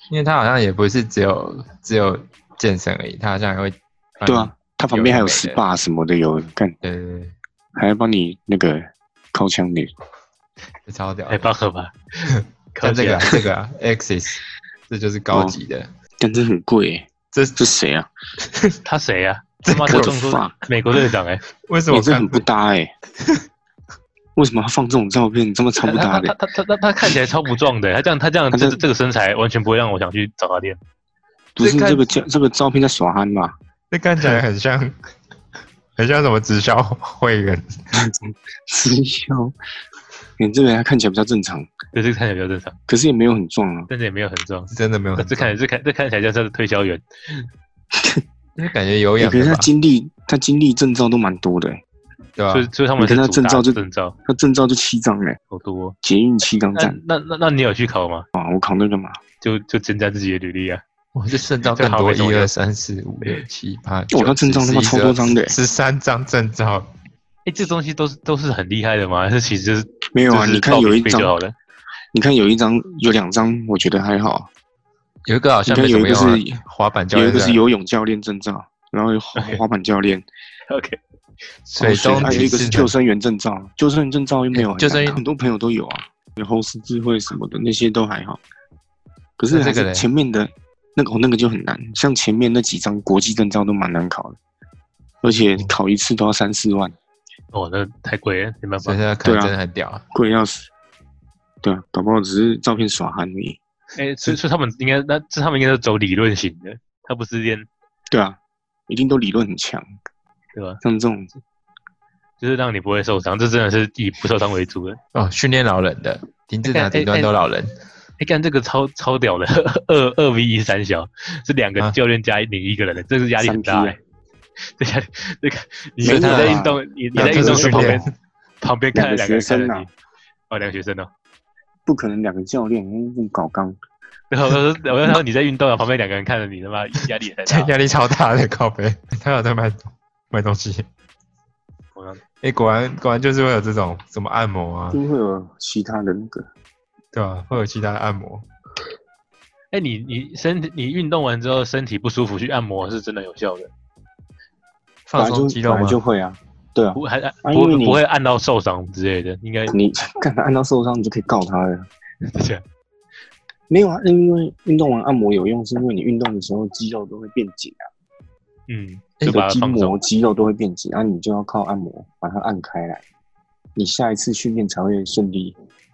因为他好像也不是只有只有健身而已，他好像还会帮对你啊，，他旁边还有嗯有的没的 SPA 什么的有，干对对对还要帮你那个靠枪的，这超屌的。太棒了吧？可看这以个、哎啊啊、这个、啊、Axis，这就是高级的。但这很贵耶、这这谁啊？他谁呀？他妈这的个中说 fuck 美国队长哎，为什么你我这很看不搭哎、 为什么要放这种照片？这么超不搭他他的、 他他他他看起来超不壮的，他这样他这样他这这这个身材完全不会让我想去找他练。不是这看这个照这个照片在耍憨吧？这看起来很像，很像什么直销会员？直销，你这个人看起来比较正常，对，这个看起来比较正常，可是也没有很壮啊。但是也没有很壮。真的没有很这看起来这看这看起来像是推销员，就是感觉有欸氧可是的他吧，经历他经历证照都蛮多的、欸，对吧啊所？以所以他们你看是他主证打照就证照他证照就七张哎、好多哦。捷运七张那站那那那你有去考吗？啊，我考那个嘛，就就增加自己的履历啊。我这证照这更好多，没什么一用二三四五六七八我九，那证照他妈超多张的欸，十三张证照，哎，这东西都是都是很厉害的吗？还是其实就是没有啊？就是你看报有名一费张就，好了。你看有一张，有两张，我觉得还好，有一个好像你没看什么用有啊一个是滑板教有一练个的是游泳教练证照，然后有滑 OK 滑板教练， OK，水中还有一体个是适救能，生员证照，救生员证照又没有很哎救生员难，很多朋友都有啊，有后视智慧什么的那些都还好，可是那这还个是嘞前面的那个哦那个就很难，像前面那几张国际证照都蛮难考的，而且嗯考一次都要三四万，哦，那太贵了，没办所法以。他可对能啊真的很屌啊。贵得要死。对啊，搞不好只是照片耍憨而已。哎，所以所以他们应该那这他们应该是走理论型的，他不是练对啊，一定都理论很强，对吧？像这 种就是让你不会受伤，这真的是以不受伤为主的。哦，训练老人的，停滞哎塔哎顶端哎都老人， 哎，干这个超超屌的，二二 v 一三小是两个啊教练加你一个人的，这是压力很大三 P 啊欸。这压力这个，你没你有啊在运动，你你那在这运是动室训旁边练，旁边看两了个两个学生人看着啊你，，哦，两个学生哦。 不可能两个教练那种搞刚，然后我说，我就说你在运动啊，旁边两个人看着你，他妈压力也太这大。压力超大的，靠背，他有在卖卖东西。我想哎、果然果然就是会有这种什么按摩啊一，定会有其他的那个。对吧、会有其他的按摩，哎，你你身体你运动完之后身体不舒服去按摩是真的有效的，本放来就松肌肉本来吗？就会啊，对啊，不还啊不因为会你不会按到受伤之类的，应该你 干他按到受伤你就可以告他了。这样。没有啊，因为运动完按摩有用，是因为你运动的时候肌肉都会变紧啊，嗯， 哎就的把它筋放松膜、。肌肉都会变紧，然、啊、后你就要靠按摩把它按开来，你下一次训练才会顺利。